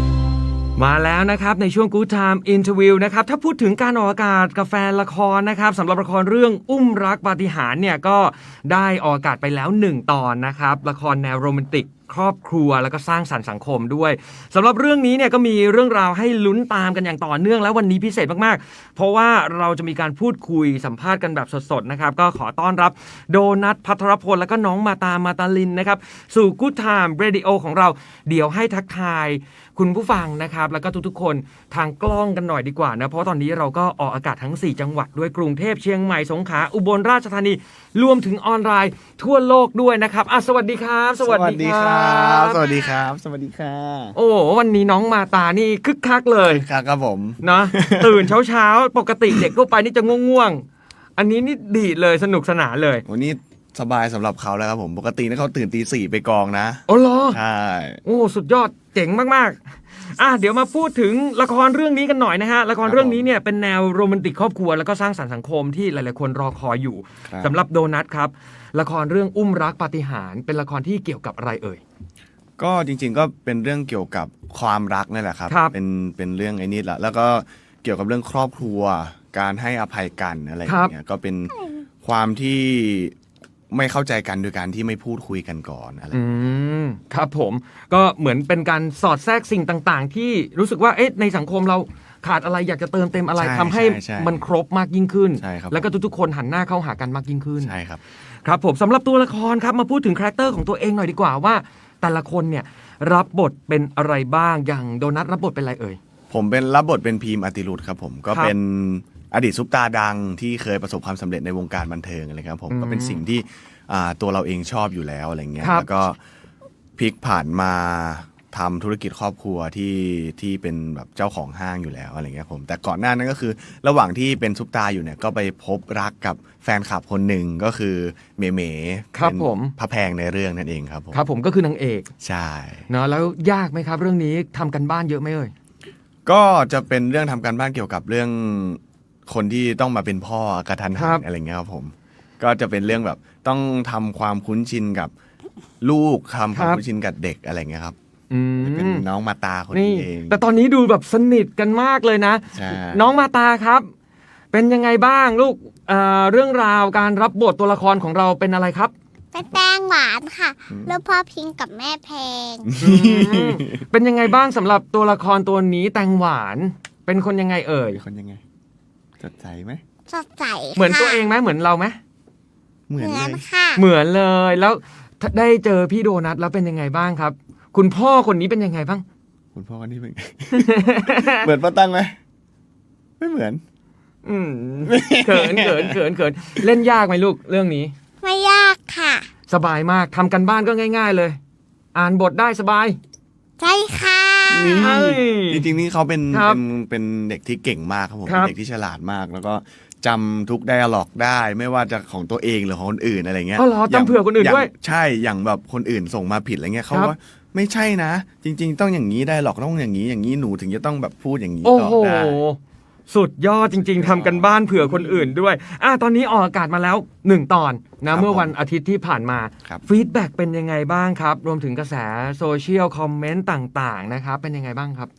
มาแล้วนะครับ ในช่วง Good Time Interview นะครับ ถ้าพูดถึงการออกอากาศกาแฟนละครนะครับสำหรับละครเรื่องอุ้มรักปาฏิหาริย์เนี่ยก็ได้ออกอากาศไปแล้ว 1 ตอนนะครับ ละครแนวโรแมนติก ครอบครัวแล้วก็สร้างสรรค์สังคมด้วยสำหรับเรื่องนี้เนี่ยก็มีเรื่องราวให้ลุ้นตามกันอย่างต่อเนื่องแล้ววันนี้พิเศษมากๆ เพราะว่าเราจะมีการพูดคุยสัมภาษณ์กันแบบสดๆนะครับก็ขอต้อนรับโดนัทพัทรพลแล้วก็น้องมาตามาตาลินนะครับสู่ Good Time Radio ของเราเดี๋ยวให้ทักทายคุณผู้ฟังนะครับแล้วก็ทุกๆคนทางกล้องกันหน่อยดีกว่านะเพราะตอนนี้เราก็ออกอากาศทั้ง 4 จังหวัดด้วยกรุงเทพเชียงใหม่สงขลาอุบลราชธานีรวมถึงออนไลน์ทั่วโลกด้วยนะครับอะสวัสดีครับ สวัสดีครับสวัสดีครับ สวัสดีค่ะ โอ้โหวันนี้น้องมาตานี่คึกคักเลยครับครับผมนะตื่นเช้าๆปกติเด็กทั่วไปนี่จะง่วงๆอันนี้นี่ดีดเลยสนุกสนานเลยวันนี้สบายสำหรับเขาแล้วครับผมปกตินะเขาตื่นตีสี่ไปกองนะโอ้เหรอใช่โอ้สุดยอดเจ๋งมากๆ อะเดี๋ยวมาพูดถึงละครเรื่องนี้กันหน่อยนะฮะละครเรื่องนี้เนี่ยเป็นแนวโรแมนติกครอบครัว แล้วก็สร้างสรรค์สังคมที่หลาย ๆ คนรอคอยอยู่ครับ สำหรับโดนัทครับ ละครเรื่องอุ้มรักปาฏิหาริย์เป็นละครที่เกี่ยวกับอะไรเอ่ย ก็จริง ๆ ก็เป็นเรื่องเกี่ยวกับความรักนั่นแหละครับ ครับ เป็นเป็นเรื่องไอ้นี่แหละแล้วก็เกี่ยวกับเรื่องครอบครัว การให้อภัยกันอะไรอครัย่าบงเงี้ยก็เป็นความที่ ไม่เข้าใจกันโดยการที่ไม่พูดคุยกันก่อนอะไร อืมครับผมก็เหมือนเป็นการสอดแทรกสิ่งต่าง ๆ ที่รู้สึกว่าเอ๊ะในสังคมเราขาดอะไรอยากจะเติมเต็มอะไรใช่ทำให้ใช่ใช่มันครบมากยิ่งขึ้น ใช่ครับ แล้วก็ทุกๆคนหันหน้าเข้าหากันมากยิ่งขึ้น ใช่ครับ ครับผมสำหรับตัวละครครับมาพูดถึงคาแรคเตอร์ของตัวเองหน่อยดีกว่าว่า แต่ละคนเนี่ยรับบทเป็นอะไรบ้างอย่างโดนัทรับบทเป็นอะไรเอ่ย ผมเป็นรับบทเป็นพีมอติรุธครับผมก็ครับ เป็น อดีตซุปตาดังที่เคยประสบความสำเร็จในวงการบันเทิงอะไรครับผมอืมก็เป็นสิ่งที่อ่าตัวเราเองชอบอยู่แล้วอะไรเงี้ยครับ แล้วก็พลิกผ่านมาทำธุรกิจครอบครัวที่ที่เป็นแบบเจ้าของห้างอยู่แล้วอะไรเงี้ยผมแต่ก่อนหน้านั้นก็คือ ระหว่างที่เป็นซุปตาอยู่เนี่ยก็ไปพบรักกับแฟนคลับคนหนึ่งก็คือเมเมครับเป็นผม พระแพงในเรื่องนั่นเองครับผมครับผมก็คือนางเอกใช่ เนาะแล้วยากไหมครับ เรื่องนี้ทำกันบ้านเยอะไหมเอ่ย ก็จะเป็นเรื่องทำการบ้านเกี่ยวกับเรื่อง คนที่ต้องมาเป็นพ่อกระทันครัหับนอะไรเงี้ยครับผม ก็จะเป็นเรื่องแบบต้องทำความคุ้นชินกับลูกทำความคุ้นชินกับเด็กอะไรเงี้ยครับอืเป็นมน้องมาตาคนนี่นี้เองแต่ตอนนี้ดูแบบสนิทกันมากเลยนะ ใช่น้องมาตาครับ เป็นยังไงบ้างลูกเอ่อเรื่องราวการรับบทตัวละครของเราเป็นอะไรครับ เป็นแป้งหวานค่ะแล้วพ่อพิงกับแม่แพงอืมเป็นยังไงบ้างสำหรับตัวละครตัวนี้แตงหวาน เป็นคนยังไงเอ่ย เป็นคนยังไง จดใจไหมสดใสเหมือนค่ะตัวเองไหมเหมือนเราไหมเหมือนเหมืเลอนยค่ะเหมือนเลยแล้วถ้าได้เจอพี่โดนัทแล้วเป็นยังไงบ้างครับ คุณพ่อคนนี้เป็นยังไงบ้าง คุณพ่อคนนี้เป็นเหมือนป้าตั้งไหมไม่เหมือน อืมเขินเขินเขินเขินเล่นยากไหมลูกเรื่องนี้ ไม่ยากค่ะ สบายมากทำกันบ้านก็ง่าย ๆ เลย อ่านบทได้สบาย ใช่ค่ะ นี่เฮ้ยจริงๆนี่เขาเป็นครับเป็นเป็นเด็กที่เก่งมากครับผมครัเป็บนเด็กที่ฉลาดมาก แล้วก็จำทุกไดอะล็อกได้ ไม่ว่าจะของตัวเองหรือของคนอื่นอะไรเงี้ยอ๋อเหรอจำเผื่อคนอื่นย่างด้วยใช่อย่างแบบคนอื่นส่งมาผิดอะไรเงี้ยเขาครับว่าไม่ใช่นะ จริง ๆ ต้องอย่างนี้ได้หรอกต้องอย่างนี้อย่างนี้หนูถึงจะต้องแบบพูดอย่างนี้โอ้ต่อโห ได้ สุดยอดจริง ๆทำกันบ้านเผื่อคนอื่นด้วยอะตอนนี้ออกอากาศมาแล้วหนึ่งตอนนะเมื่อวันอาทิตย์ที่ผ่านมาครับ ฟีดแบ็กเป็นยังไงบ้างครับ รวมถึงกระแสโซเชียลคอมเมนต์ต่างๆนะครับเป็นยังไงบ้างครับ